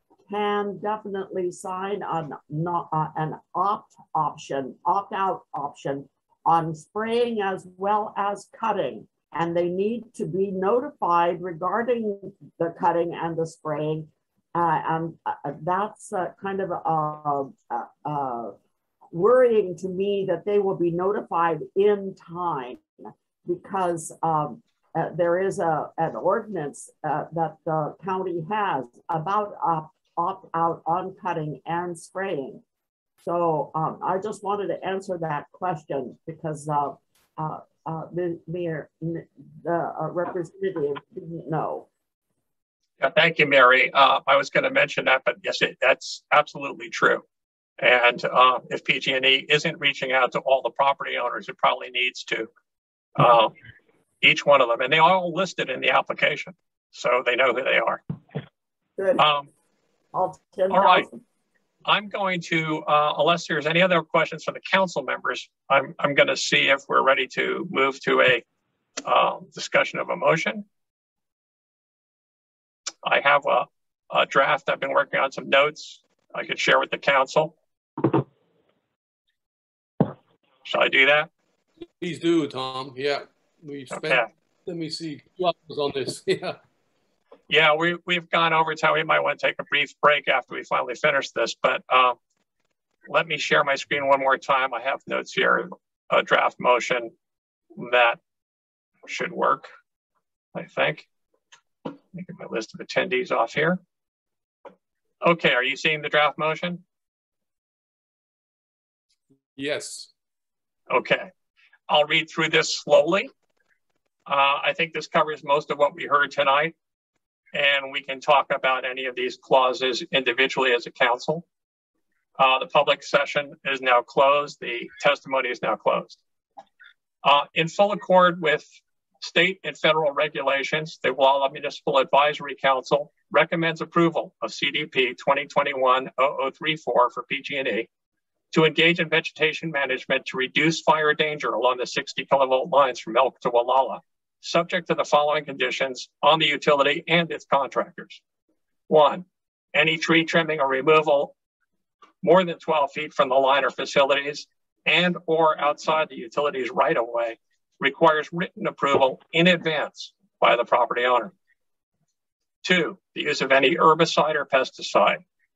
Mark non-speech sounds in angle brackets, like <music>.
can definitely sign an, not, uh, an opt option, opt out option on spraying as well as cutting. And they need to be notified regarding the cutting and the spraying. Uh, and uh, that's uh, kind of uh, uh, worrying to me that they will be notified in time because um, uh, there is a, an ordinance that the county has about opt out on cutting and spraying. So um, I just wanted to answer that question because uh, uh, uh, the, the, the uh, representative didn't know. Yeah, thank you, Mary. Uh, I was going to mention that, but yes, it, that's absolutely true. And uh, if PG&E isn't reaching out to all the property owners, it probably needs to. Uh, each one of them, and they are all listed in the application, so they know who they are. Good. Um, all, all right. I'm going to, uh, unless there's any other questions from the council members, I'm, I'm going to see if we're ready to move to a discussion of a motion. I have a, a, draft. I've been working on some notes I could share with the council. Shall I do that? Please do, Tom. Yeah, we spent, okay. let me see, two hours on this. <laughs> Yeah. Yeah, we, we've gone over time. We might want to take a brief break after we finally finish this, but um, let me share my screen one more time. I have notes here, a draft motion that should work, I think. Making my list of attendees off here. Okay, are you seeing the draft motion? Yes. Okay, I'll read through this slowly. Uh, I think this covers most of what we heard tonight and we can talk about any of these clauses individually as a council. Uh, the public session is now closed. The testimony is now closed. Uh, in full accord with state and federal regulations, the Gualala Municipal Advisory Council recommends approval of CDP 2021-0034 for PG&E to engage in vegetation management to reduce fire danger along the 60 kilovolt lines from Elk to Gualala subject to the following conditions on the utility and its contractors. One, any tree trimming or removal more than 12 feet from the line or facilities and or outside the utility's right of way requires written approval in advance by the property owner. Two, the use of any herbicide or pesticide